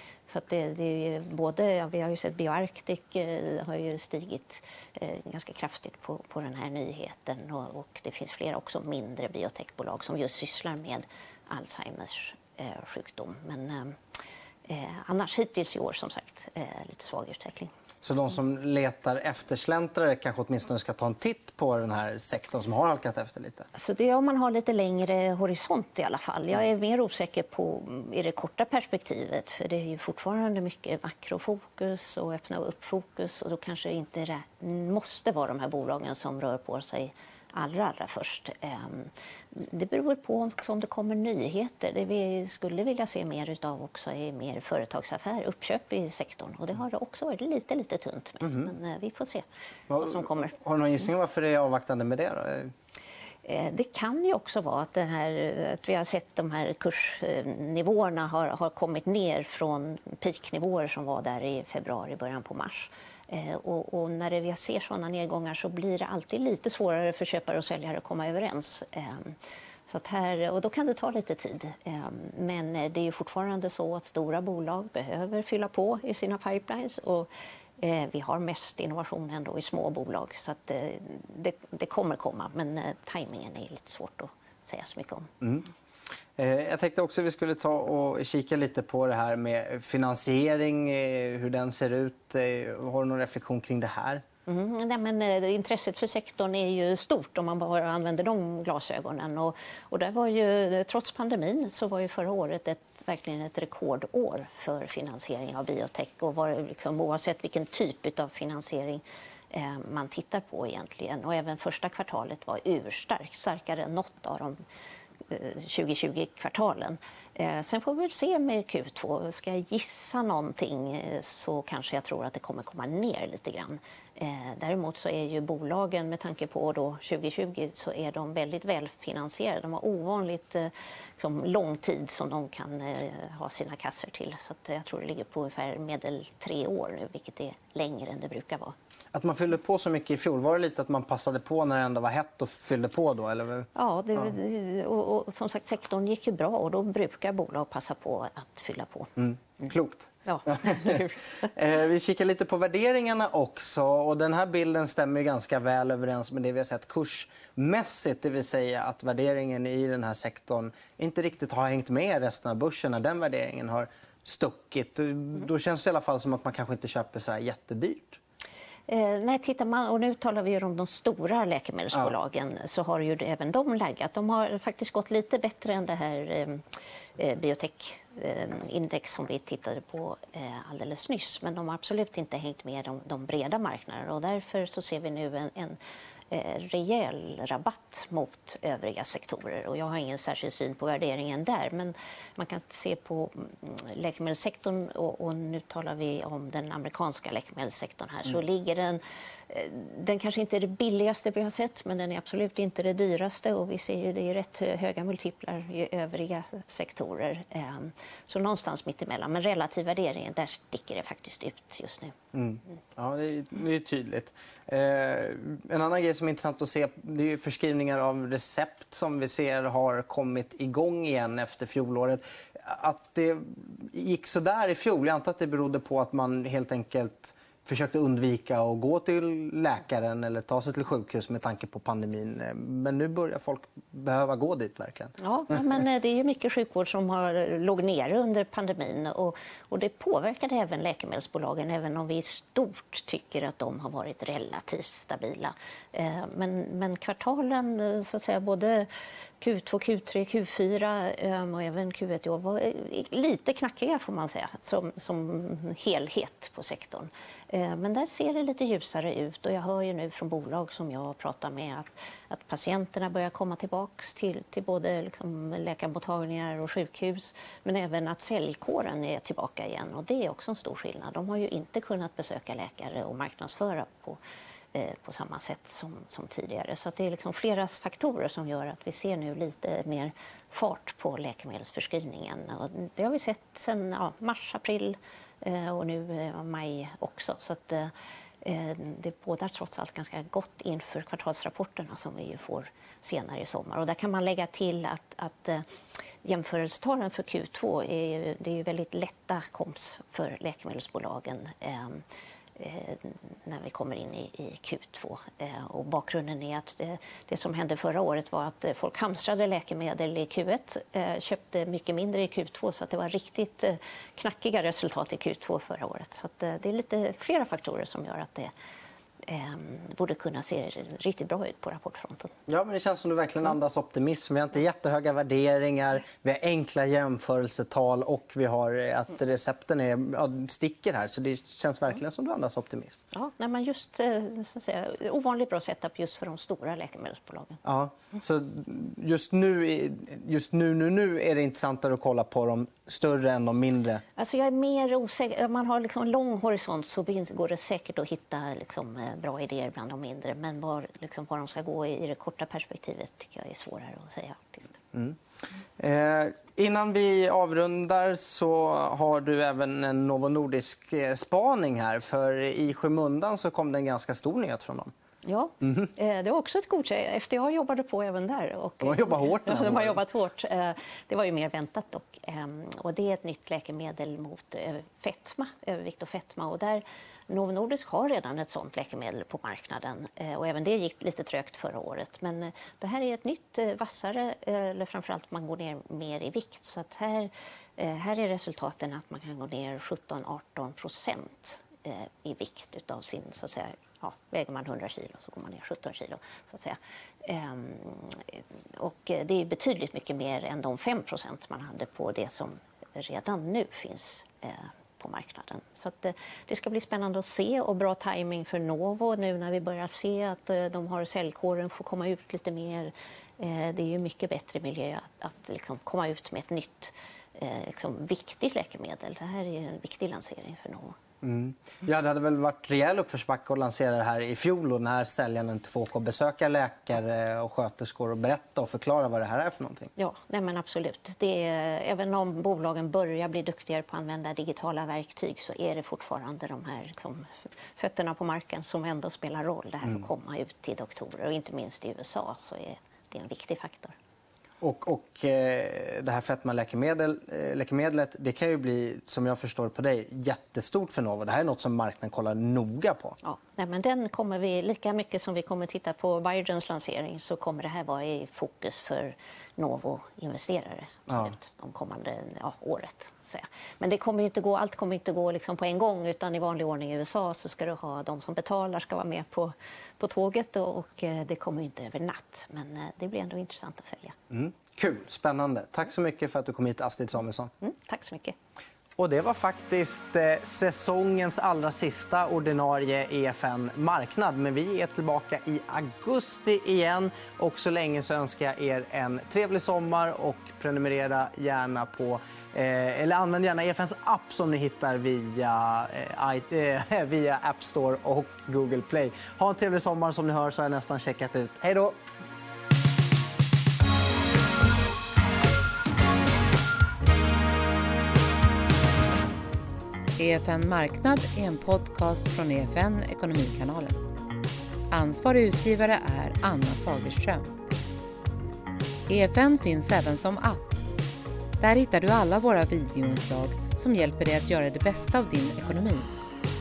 Så det, det, är både, vi har ju sett Bioarctic eh, har ju stigit eh, ganska kraftigt på, på den här nyheten och, och, det finns flera också mindre biotechbolag som just sysslar med Alzheimers eh, sjukdom. Men eh, eh, annars hittills i år som sagt eh, lite svag utveckling. Så de som letar eftersläntrare kanske åtminstone ska ta en titt på den här sektorn som har halkat efter lite? Alltså det är om man har lite längre horisont i alla fall. Jag är mer osäker på i det korta perspektivet för det är ju fortfarande mycket makrofokus och öppna upp-fokus och då kanske det inte måste vara de här bolagen som rör på sig allra, allra först. Ehm, det beror på om det kommer nyheter. Det vi skulle vilja se mer av också är mer företagsaffär, uppköp i sektorn. Och det har det också varit lite, lite tunt med. Mm. Men eh, vi får se vad som kommer. Har du någon gissning varför det är avvaktande med det? Då? Eh, det kan ju också vara att, här, att, vi har sett de här kursnivåerna har, har kommit ner från peaknivåer som var där i februari, början på mars. Eh, och, och, när vi ser sådana nedgångar så blir det alltid lite svårare för köpare och säljare att komma överens. Ehm, så att här, och då kan det ta lite tid. Ehm, men eh, det är fortfarande så att stora bolag behöver fylla på i sina pipelines. Och eh, vi har mest innovation ändå i små bolag, så att det, det kommer komma. Men tajmingen är lite svårt att säga så mycket om. Mm. Eh, jag tänkte också att vi skulle ta och kika lite på det här med finansiering, eh, hur den ser ut. Eh, har du någon reflektion kring det här? Mm, nej, men, intresset för sektorn är ju stort om man bara använder de glasögonen. Och, och där var ju, trots pandemin så var ju förra året ett, verkligen ett rekordår för finansiering av biotech. Och var, liksom, oavsett vilken typ av finansiering eh, man tittar på egentligen. Och även första kvartalet var urstarkt, starkare än något av de Eh, 2020-kvartalen. Eh, sen får vi väl se med Q2. Ska jag gissa någonting eh, så kanske jag tror att det kommer komma ner lite grann. Eh, däremot så är ju bolagen, med tanke på då 2020, så är de väldigt välfinansierade. De har ovanligt liksom, lång tid som de kan ha sina kassor till. Så jag tror det ligger på ungefär medel tre år nu, vilket är längre än det brukar vara. Att man fyllde på så mycket i fjol, var det lite att man passade på när det ändå var hett och fyllde på då? Eller? Ja, det. Och, och, som sagt sektorn gick ju bra och då brukar bolag passa på att fylla på. Mm. Mm. Klokt. Ja. Eh, vi kikar lite på värderingarna också. Och den här bilden stämmer ganska väl överens med det vi har sett kursmässigt. Det vill säga att värderingen i den här sektorn inte riktigt har hängt med resten av börsen när den värderingen har stuckit. Då känns det i alla fall som att man kanske inte köper så här jättedyrt. Eh, nej, tittar man, och nu talar vi om de stora läkemedelsbolagen, ja. så har ju även de laggat. De har faktiskt gått lite bättre än det här eh, eh biotechindex eh, som vi tittade på eh, alldeles nyss. Men de har absolut inte hängt med de, de breda marknaderna och därför så ser vi nu en, en rejäl rabatt mot övriga sektorer. Och jag har ingen särskild syn på värderingen där, men man kan se på mm, läkemedelssektorn och, och nu talar vi om den amerikanska läkemedelssektorn här, mm. så ligger den Eh, den kanske inte är det billigaste vi har sett, men den är absolut inte det dyraste. Och vi ser ju det är rätt höga multiplar i övriga sektorer. Ehm, så någonstans mittemellan. Men relativ värdering, där sticker det faktiskt ut just nu. Mm. Ja, det är, det är tydligt. Eh, en annan grej som är intressant att se det är förskrivningar av recept som vi ser har kommit igång igen efter fjolåret. Att det gick så där i fjol, jag antar att det berodde på att man helt enkelt försökte undvika att gå till läkaren eller ta sig till sjukhus med tanke på pandemin. Men nu börjar folk behöva gå dit verkligen. Ja, men eh, det är mycket sjukvård som har eh, låg nere under pandemin och, och det påverkade även läkemedelsbolagen även om vi i stort tycker att de har varit relativt stabila. Eh, men, men kvartalen, så att säga, både Q2, Q3, Q4 och även Q1 i år var eh, lite knackiga får man säga som, som helhet på sektorn. Ehm, men där ser det lite ljusare ut och jag hör ju nu från bolag som jag pratar med att, att patienterna börjar komma tillbaka till, till både liksom läkarmottagningar och sjukhus men även att säljkåren är tillbaka igen och det är också en stor skillnad. De har ju inte kunnat besöka läkare och marknadsföra på Eh, på samma sätt som, som tidigare. Så det är liksom flera faktorer som gör att vi ser nu lite mer fart på läkemedelsförskrivningen. Och det har vi sett sedan ja, mars, april eh, och nu eh, maj också. Så att, eh, eh, det bådar trots allt ganska gott inför kvartalsrapporterna som vi ju får senare i sommar. Och där kan man lägga till att, att eh, jämförelsetalen för Q2 är, det är väldigt lätta komps för läkemedelsbolagen. Eh, Eh, när vi kommer in i, i Q2. Eh, och bakgrunden är att det, det, som hände förra året var att folk hamstrade läkemedel i Q1, eh, köpte mycket mindre i Q2 så att det var riktigt eh, knackiga resultat i Q2 förra året. Så eh, det är lite flera faktorer som gör att det borde kunna se riktigt bra ut på rapportfronten. Ja, men det känns som du verkligen andas optimism. Vi har inte jättehöga värderingar, vi har enkla jämförelsetal och vi har att recepten är, ja, sticker här. Så det känns verkligen som du andas optimism. Ja, nej, men just eh, så säga, ovanligt bra setup just för de stora läkemedelsbolagen. Ja, så just nu, just nu, nu, nu är det intressantare att kolla på de större än de mindre? Alltså jag är mer osäker. Om man har liksom lång horisont så går det säkert att hitta liksom eh, bra idéer bland de mindre. Men var, liksom, var de ska gå i det korta perspektivet tycker jag är svårare att säga. Mm. Eh, innan vi avrundar så har du även en Novo Nordisk-spaning eh, här. För i skymundan så kom det en ganska stor nyhet från dem. Ja, mm. det var också ett godkännande. FDA jobbade på även där. Och, de har jobbat hårt. Ja, de har jobbat hårt. Eh, det var ju mer väntat dock. Ehm, och det är ett nytt läkemedel mot fetma, övervikt och fetma. Och där Novo Nordisk har redan ett sånt läkemedel på marknaden. Och även det gick lite trögt förra året. Men det här är ett nytt, vassare, eller framförallt man går ner mer i vikt. Så att här, här är resultaten att man kan gå ner 17-18 procent i vikt av sin så att säga, ja, väger man 100 kilo så går man ner 17 kilo. Så att säga. Ehm, och det är betydligt mycket mer än de 5% man hade på det som redan nu finns eh, på marknaden. Så att, eh, det ska bli spännande att se och bra timing för Novo nu när vi börjar se att eh, de har cellkåren får komma ut lite mer. Eh, det är ju mycket bättre miljö att, att liksom komma ut med ett nytt eh, liksom, viktigt läkemedel. Det här är en viktig lansering för Novo. Mm. Ja, det hade väl varit rejäl uppförsbacke att lansera det här i fjol när säljaren inte får åka och besöka läkare och sköterskor och berätta och förklara vad det här är för någonting. Ja, nej men absolut. Det är, även om bolagen börjar bli duktigare på att använda digitala verktyg så är det fortfarande de här liksom, fötterna på marken som ändå spelar roll. Det här mm. att komma ut till doktorer och inte minst i USA så är det en viktig faktor. Och, och eh, det här fetmaläkemedlet eh, det kan ju bli, som jag förstår på dig, jättestort för Novo. Det här är något som marknaden kollar noga på. Ja, nej, men den kommer vi, lika mycket som vi kommer titta på Biogens lansering så kommer det här vara i fokus för Novo-investerare ja. de kommande ja, året. Så. Men det kommer inte gå, allt kommer inte gå liksom på en gång utan i vanlig ordning i USA så ska du ha de som betalar ska vara med på, på tåget och, och eh, det kommer inte över natt. Men eh, det blir ändå intressant att följa. Mm. Kul, spännande. Tack så mycket för att du kom hit, Astrid Samuelsson. Mm, tack så mycket. Och det var faktiskt eh, säsongens allra sista ordinarie EFN Marknad. Men vi är tillbaka i augusti igen. Och så länge så önskar jag er en trevlig sommar och prenumerera gärna på eh, eller använd gärna EFNs app som ni hittar via, eh, eh via App Store och Google Play. Ha en trevlig sommar. Som ni hör så har jag nästan checkat ut. Hej då! EFN Marknad är en podcast från EFN Ekonomikanalen. Ansvarig utgivare är Anna Fagerström. EFN finns även som app. Där hittar du alla våra videoinslag som hjälper dig att göra det bästa av din ekonomi.